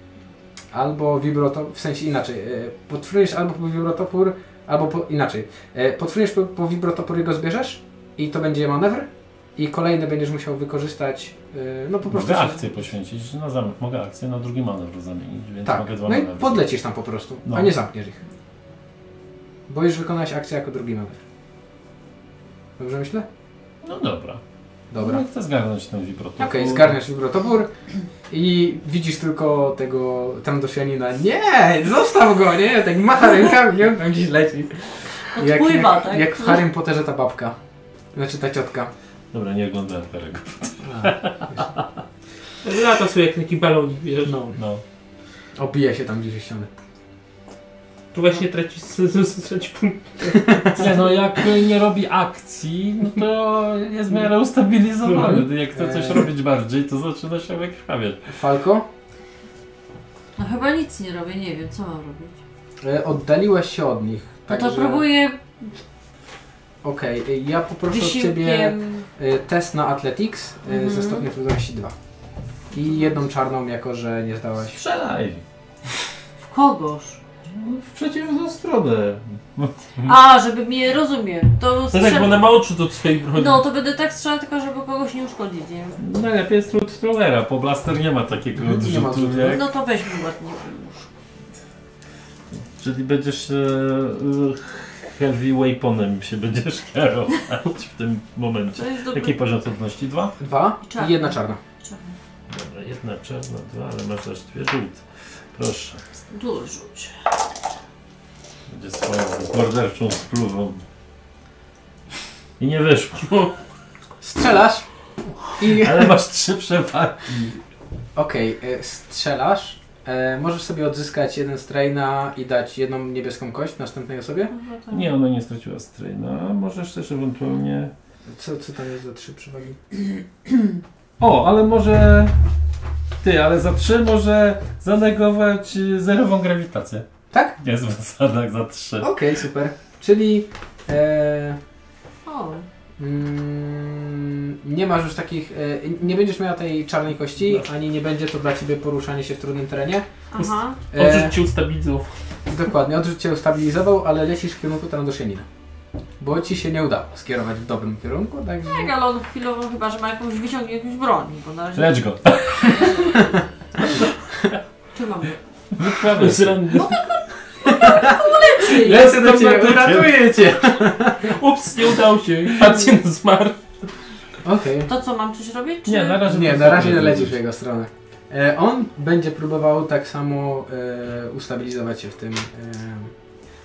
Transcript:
Albo wibrotopór, w sensie inaczej, y, podfruniesz albo po wibrotopór, albo po, inaczej. Y, podfruniesz po, po wibrotopór i go zbierzesz i to będzie manewr i kolejny będziesz musiał wykorzystać, y, no po prostu... Mogę się- akcję poświęcić na zamek, mogę akcję na drugi manewr zamienić, więc Tak, mogę dwa no i manewry. podlecisz tam po prostu, No. a nie zamkniesz ich. Bo już wykonałeś akcję jako drugi manewr. Dobrze myślę? No dobra. Dobra. No, chcę zgarnąć ten wibrotopór. Okej, zgarniasz wibrotopór i widzisz tylko tego tamdosianina. Nie, zostaw go, nie? Tak macha rękami, on tam gdzieś leci. Jak, Odpływa, jak, tak? jak w Harrym Potterze ta babka. Znaczy ta ciotka. Dobra, nie oglądałem tego. Lata sobie jak taki balonik, wiesz. No, No. obija się tam gdzieś o ścianę. Tu właśnie traci, s- s- traci punkt. Nie, no jak nie robi akcji, no to jest w miarę ustabilizowany. Jak chce coś Eee. robić bardziej, to zaczyna się wykrwawiać. Falko, No chyba nic nie robię, nie wiem co mam robić. e, oddaliłaś się od nich. No to także- próbuję Okej, e, ja poproszę od ciebie... wysiłkiem... Y, test na Athletics y, ze Mhm. stopniem trudności 2. I jedną czarną, jako że nie zdałaś. Strzelaj! W kogoż? No, W przeciwną stronę. Mhm. A, żeby mnie, rozumiem, to To tak, bo strzel... ona ma oczy do swojej broni. No to będę tak strzelał tylko, żeby kogoś nie uszkodzić, nie? Najlepiej jest lód strollera, bo blaster nie ma takiego Nie ma odrzutu, odrzutu. jak... No to weźmy ładnie wyłóż. Czyli będziesz e, e, heavy weaponem się będziesz kierować w tym momencie. To jest dobry... Jaki poziom trudności? Dwa? Dwa I czarna. i jedna czarna. Czarny. Dobra, jedna czarna, dwa, ale masz aż dwie żółte. Proszę, Dużo rzuć. będzie swoją morderczą spluwą. I nie wyszło. Strzelasz i... Ale masz trzy przewagi. Okej, e, strzelasz. E, możesz sobie odzyskać jeden straina i dać jedną niebieską kość następnej osobie. No tak. Nie, ona nie straciła No, strajna. Możesz też ewentualnie... Co, co tam jest za trzy przewagi? O, ale może... Ty, ale za trzy może zanegować y, zerową grawitację. Tak? Nie, z zasadach za trzy. Okej, super. Czyli e, O, mm, nie masz już takich... E, nie będziesz miała tej czarnej kości, ani nie będzie to dla ciebie poruszanie się w trudnym terenie. aha. E, Odrzuć cię ustabilizował. dokładnie, odrzut cię ustabilizował, ale lecisz w kierunku Trandoszynina. Bo ci się nie udało skierować w dobrym kierunku, także... Tak, ale on chwilowo chyba, że ma jakąś wyciągnie jakąś broń, bo na razie... Lecz go. Czy mam? Wyprawy No. Czy Lecę do Jestem ciebie, medykiem. ratuję cię. Ups, nie udało się. Pacjent zmarł. Okej. To co, mam coś robić? Czy... Nie, na razie Nie, to na razie sobie lecisz w zrobić. jego stronę. E, on będzie próbował tak samo e, ustabilizować się w tym. E,